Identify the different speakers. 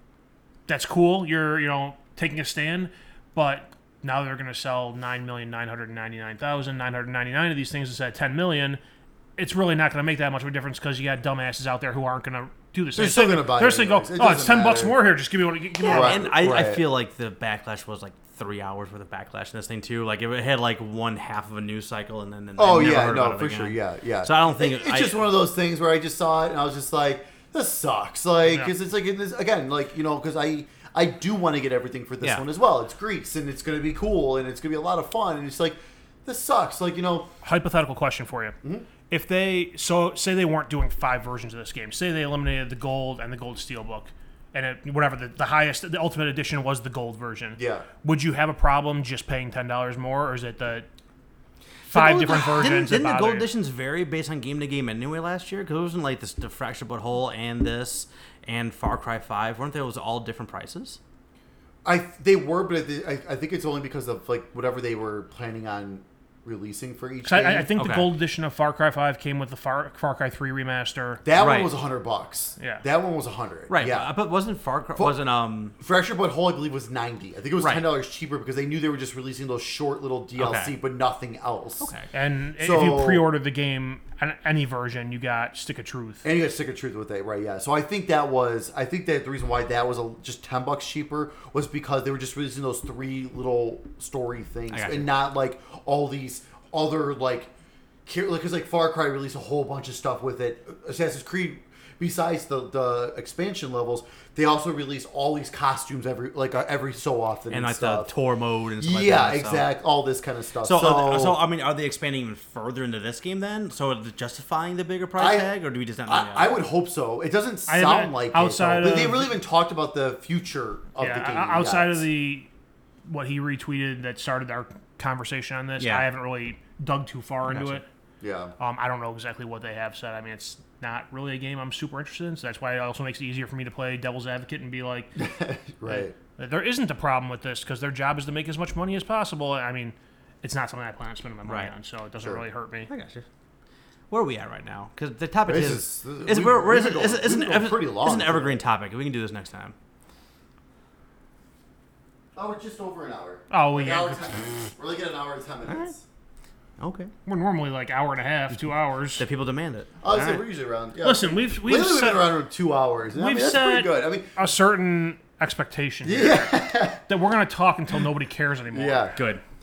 Speaker 1: that's cool. You're, you know, taking a stand. But now they're going to sell 9,999,999 of these things instead of 10 million. It's really not going to make that much of a difference because you got dumbasses out there who aren't going to do this.
Speaker 2: They're still gonna buy it
Speaker 1: They're still go,
Speaker 2: anyways. It
Speaker 1: oh, it's
Speaker 2: doesn't
Speaker 1: 10 bucks
Speaker 2: matter."
Speaker 1: more here. Just give me what give me
Speaker 3: Yeah,
Speaker 1: what-
Speaker 2: Right,
Speaker 3: and I, I
Speaker 2: right.
Speaker 3: feel like the backlash was like three hours worth of backlash in this thing too. Like it had like one half of a news cycle, and then, then I
Speaker 2: Oh
Speaker 3: never
Speaker 2: yeah,
Speaker 3: heard
Speaker 2: no,
Speaker 3: about it
Speaker 2: for
Speaker 3: again.
Speaker 2: sure, yeah, yeah.
Speaker 3: So I don't think
Speaker 2: It- it's
Speaker 3: I-
Speaker 2: just one of those things where I just saw it and I was just like, this sucks. Like,
Speaker 1: Yeah.
Speaker 2: 'cause it's like it's, again, like you know, because I I do want to get everything for this
Speaker 3: Yeah.
Speaker 2: one as well. It's Greece and it's gonna be cool and it's gonna be a lot of fun and it's like, this sucks. Like you know,
Speaker 1: hypothetical question for you.
Speaker 2: Mm-hmm.
Speaker 1: If they so say they weren't doing five versions of this game, say they eliminated the gold and the gold steelbook, and it, whatever the, the highest, the ultimate edition was the gold version.
Speaker 2: Yeah.
Speaker 1: Would you have a problem just paying ten dollars more, or is it the five
Speaker 3: Gold-
Speaker 1: different versions? that
Speaker 3: Didn't, didn't the
Speaker 1: bother
Speaker 3: gold
Speaker 1: you?
Speaker 3: editions vary based on game to game anyway last year? Because it wasn't like this the fractured butthole and this and Far Cry Five weren't those all different prices?
Speaker 2: I they were, but I, thi- I, I think it's only because of like whatever they were planning on releasing for each.
Speaker 1: 'Cause I,
Speaker 2: game.
Speaker 1: I- I think the
Speaker 3: Okay.
Speaker 1: gold edition of Far Cry Five came with the Far, Far Cry Three remaster.
Speaker 2: that one
Speaker 3: Right.
Speaker 2: was a hundred bucks.
Speaker 1: Yeah.
Speaker 2: that one was a hundred.
Speaker 3: Right.
Speaker 2: Yeah.
Speaker 3: But wasn't Far Cry wasn't um
Speaker 2: Fresher But Whole, I believe, was ninety. I think it was
Speaker 3: Right.
Speaker 2: ten dollars cheaper because they knew they were just releasing those short little DLC,
Speaker 3: Okay.
Speaker 2: but nothing else.
Speaker 3: okay.
Speaker 1: and if
Speaker 2: So-
Speaker 1: you pre-ordered the game, an- any version, you got Stick of Truth.
Speaker 2: And you got Stick of Truth with it, right? Yeah. So I think that was, I think that the reason why that was a, just 10 bucks cheaper was because they were just releasing those three little story things
Speaker 3: got you.
Speaker 2: and not like all these other like, because like, 'cause, like Far Cry released a whole bunch of stuff with it. Assassin's Creed, besides the, the expansion levels, they also released all these costumes every, like uh, every so often. And,
Speaker 3: And like
Speaker 2: stuff.
Speaker 3: the tour mode and stuff like
Speaker 2: yeah,
Speaker 3: that, so-
Speaker 2: exact. All this kind of stuff.
Speaker 3: So,
Speaker 2: So,
Speaker 3: so, so I mean, are they expanding even further into this game then? So are they justifying the bigger price
Speaker 2: I-
Speaker 3: tag, or do we just not know?
Speaker 2: I, I would hope so. It doesn't
Speaker 1: I
Speaker 2: sound
Speaker 1: haven't-
Speaker 2: like
Speaker 1: outside
Speaker 2: it, though. they, they
Speaker 1: of-
Speaker 2: really haven't talked about the future of the game.
Speaker 1: o- outside
Speaker 2: yet.
Speaker 1: of the what he retweeted that started our conversation on this,
Speaker 3: Yeah.
Speaker 1: I haven't really dug too far into
Speaker 3: Gotcha.
Speaker 1: it.
Speaker 2: yeah,
Speaker 1: Um, I don't know exactly what they have said. I mean, it's not really a game I'm super interested in, so that's why it also makes it easier for me to play devil's advocate and be like,
Speaker 2: right.
Speaker 1: there isn't a problem with this because their job is to make as much money as possible. I mean, it's not something I plan on spending my money
Speaker 3: Right.
Speaker 1: on, so it doesn't really hurt me.
Speaker 3: I got you. where are we at right now? Because the topic
Speaker 2: This
Speaker 3: is,
Speaker 2: is-
Speaker 3: is
Speaker 2: we-
Speaker 3: we're, we're,
Speaker 2: we
Speaker 3: is,
Speaker 2: could go-
Speaker 3: is,
Speaker 2: we
Speaker 3: is,
Speaker 2: could
Speaker 3: an,
Speaker 2: go
Speaker 3: ever-
Speaker 2: pretty long
Speaker 3: is an
Speaker 2: for
Speaker 3: evergreen topic. We can do this next time.
Speaker 2: Oh, we're just over an hour.
Speaker 1: Oh,
Speaker 2: An
Speaker 1: yeah.
Speaker 2: hour, 10 minutes. We're looking at an hour and 10 minutes.
Speaker 3: Okay.
Speaker 1: We're normally like hour and a half, two hours.
Speaker 3: The people demand it.
Speaker 2: Oh, so
Speaker 3: All right.
Speaker 2: we're usually around. Yeah.
Speaker 1: Listen, we've
Speaker 2: Lately
Speaker 1: we've
Speaker 2: we've
Speaker 1: set
Speaker 2: been around two hours. and I
Speaker 1: we've
Speaker 2: mean, that's
Speaker 1: said-
Speaker 2: pretty good. I mean,
Speaker 1: a certain expectation here
Speaker 2: yeah,
Speaker 1: that we're gonna talk until nobody cares anymore.
Speaker 2: yeah.
Speaker 3: Good.